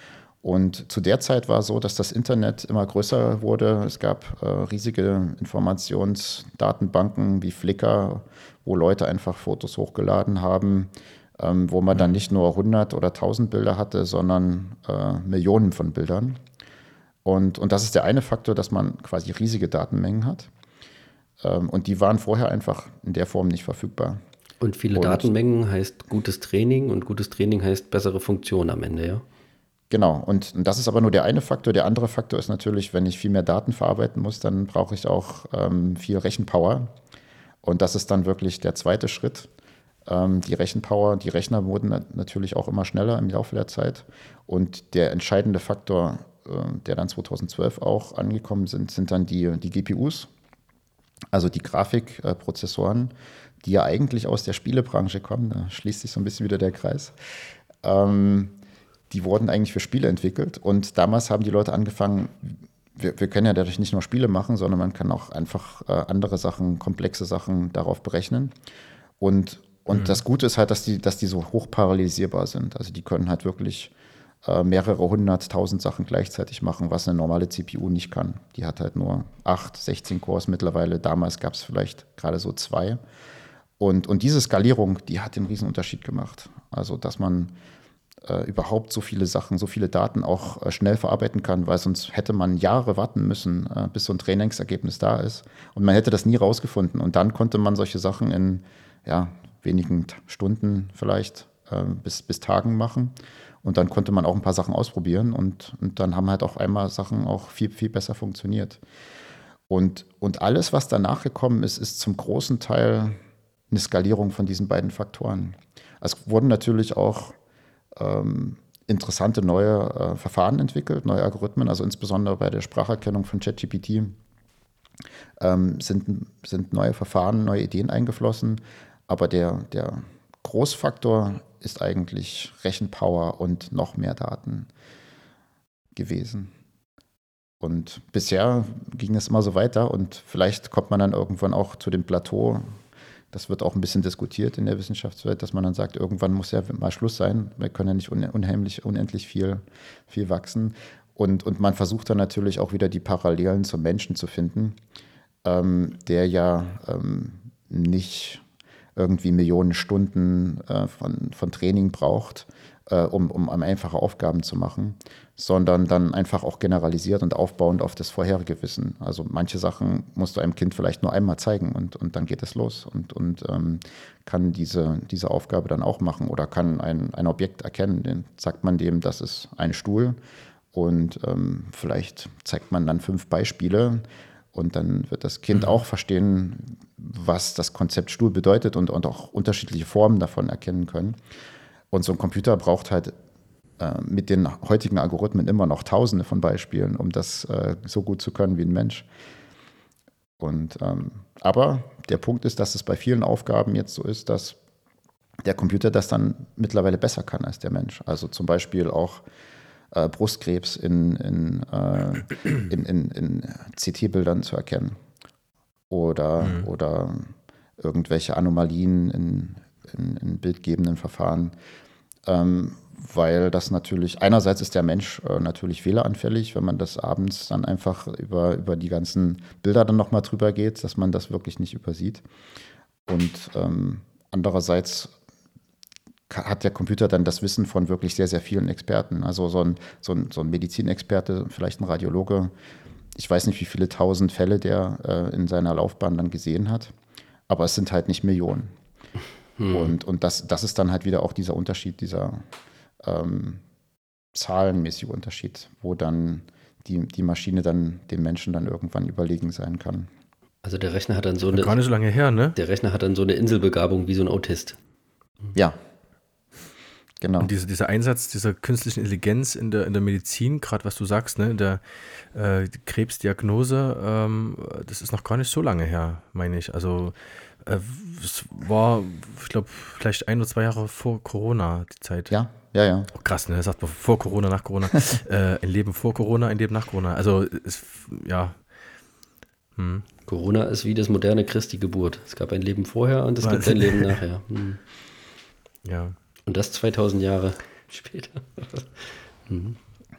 Und zu der Zeit war es so, dass das Internet immer größer wurde. Es gab äh, riesige Informationsdatenbanken wie Flickr, wo Leute einfach Fotos hochgeladen haben, ähm, wo man dann nicht nur 100 oder 1000 Bilder hatte, sondern äh, Millionen von Bildern. Und, und das ist der eine Faktor, dass man quasi riesige Datenmengen hat. Ähm, und die waren vorher einfach in der Form nicht verfügbar. Und viele und, Datenmengen heißt gutes Training und gutes Training heißt bessere Funktion am Ende, ja? Genau, und, und das ist aber nur der eine Faktor. Der andere Faktor ist natürlich, wenn ich viel mehr Daten verarbeiten muss, dann brauche ich auch ähm, viel Rechenpower. Und das ist dann wirklich der zweite Schritt. Ähm, die Rechenpower, die Rechner wurden natürlich auch immer schneller im Laufe der Zeit. Und der entscheidende Faktor, äh, der dann 2012 auch angekommen sind, sind dann die, die GPUs, also die Grafikprozessoren, die ja eigentlich aus der Spielebranche kommen. Da schließt sich so ein bisschen wieder der Kreis. Ähm, die wurden eigentlich für Spiele entwickelt. Und damals haben die Leute angefangen, wir, wir können ja dadurch nicht nur Spiele machen, sondern man kann auch einfach äh, andere Sachen, komplexe Sachen darauf berechnen. Und, und mhm. das Gute ist halt, dass die, dass die so hoch parallelisierbar sind. Also die können halt wirklich äh, mehrere hunderttausend Sachen gleichzeitig machen, was eine normale CPU nicht kann. Die hat halt nur 8, 16 Cores mittlerweile. Damals gab es vielleicht gerade so zwei. Und, und diese Skalierung, die hat den Riesenunterschied gemacht. Also, dass man äh, überhaupt so viele Sachen, so viele Daten auch äh, schnell verarbeiten kann, weil sonst hätte man Jahre warten müssen, äh, bis so ein Trainingsergebnis da ist. Und man hätte das nie rausgefunden. Und dann konnte man solche Sachen in ja, wenigen Stunden vielleicht äh, bis, bis Tagen machen. Und dann konnte man auch ein paar Sachen ausprobieren und, und dann haben halt auf einmal Sachen auch viel, viel besser funktioniert. Und, und alles, was danach gekommen ist, ist zum großen Teil eine Skalierung von diesen beiden Faktoren. Es wurden natürlich auch ähm, interessante neue äh, Verfahren entwickelt, neue Algorithmen, also insbesondere bei der Spracherkennung von ChatGPT ähm, sind, sind neue Verfahren, neue Ideen eingeflossen. Aber der, der Großfaktor ist eigentlich Rechenpower und noch mehr Daten gewesen. Und bisher ging es immer so weiter und vielleicht kommt man dann irgendwann auch zu dem Plateau, das wird auch ein bisschen diskutiert in der Wissenschaftswelt, dass man dann sagt, irgendwann muss ja mal Schluss sein. Wir können ja nicht unheimlich, unendlich viel, viel wachsen. Und, und man versucht dann natürlich auch wieder die Parallelen zum Menschen zu finden, ähm, der ja ähm, nicht irgendwie Millionen Stunden äh, von, von Training braucht, äh, um, um einfache Aufgaben zu machen, sondern dann einfach auch generalisiert und aufbauend auf das vorherige Wissen. Also manche Sachen musst du einem Kind vielleicht nur einmal zeigen und, und dann geht es los und, und ähm, kann diese, diese Aufgabe dann auch machen oder kann ein, ein Objekt erkennen. Dann sagt man dem, das ist ein Stuhl und ähm, vielleicht zeigt man dann fünf Beispiele und dann wird das Kind mhm. auch verstehen, was das Konzept Stuhl bedeutet und, und auch unterschiedliche Formen davon erkennen können. Und so ein Computer braucht halt äh, mit den heutigen Algorithmen immer noch tausende von Beispielen, um das äh, so gut zu können wie ein Mensch. Und, ähm, aber der Punkt ist, dass es bei vielen Aufgaben jetzt so ist, dass der Computer das dann mittlerweile besser kann als der Mensch. Also zum Beispiel auch äh, Brustkrebs in, in, äh, in, in, in CT-Bildern zu erkennen. Oder, mhm. oder irgendwelche Anomalien in, in, in bildgebenden Verfahren. Ähm, weil das natürlich, einerseits ist der Mensch äh, natürlich fehleranfällig, wenn man das abends dann einfach über, über die ganzen Bilder dann nochmal drüber geht, dass man das wirklich nicht übersieht. Und ähm, andererseits hat der Computer dann das Wissen von wirklich sehr, sehr vielen Experten. Also so ein, so ein, so ein Medizinexperte, vielleicht ein Radiologe, ich weiß nicht, wie viele tausend Fälle der äh, in seiner Laufbahn dann gesehen hat, aber es sind halt nicht Millionen. Hm. Und, und das, das ist dann halt wieder auch dieser Unterschied dieser, ähm, zahlenmäßiger Unterschied, wo dann die, die Maschine dann dem Menschen dann irgendwann überlegen sein kann. Also der Rechner hat dann so eine. Gar nicht so lange her, ne? Der Rechner hat dann so eine Inselbegabung wie so ein Autist. Ja. Genau. Und diese, dieser Einsatz dieser künstlichen Intelligenz in der, in der Medizin, gerade was du sagst, ne, in der äh, Krebsdiagnose, ähm, das ist noch gar nicht so lange her, meine ich. Also äh, es war, ich glaube, vielleicht ein oder zwei Jahre vor Corona die Zeit. Ja, ja, ja. Oh, krass, ne? Das sagt man vor Corona, nach Corona. äh, ein Leben vor Corona, ein Leben nach Corona. Also, es, ja. Hm. Corona ist wie das moderne Christi Geburt. Es gab ein Leben vorher und es Was? gibt ein Leben nachher. Hm. Ja. Und das 2000 Jahre später. hm.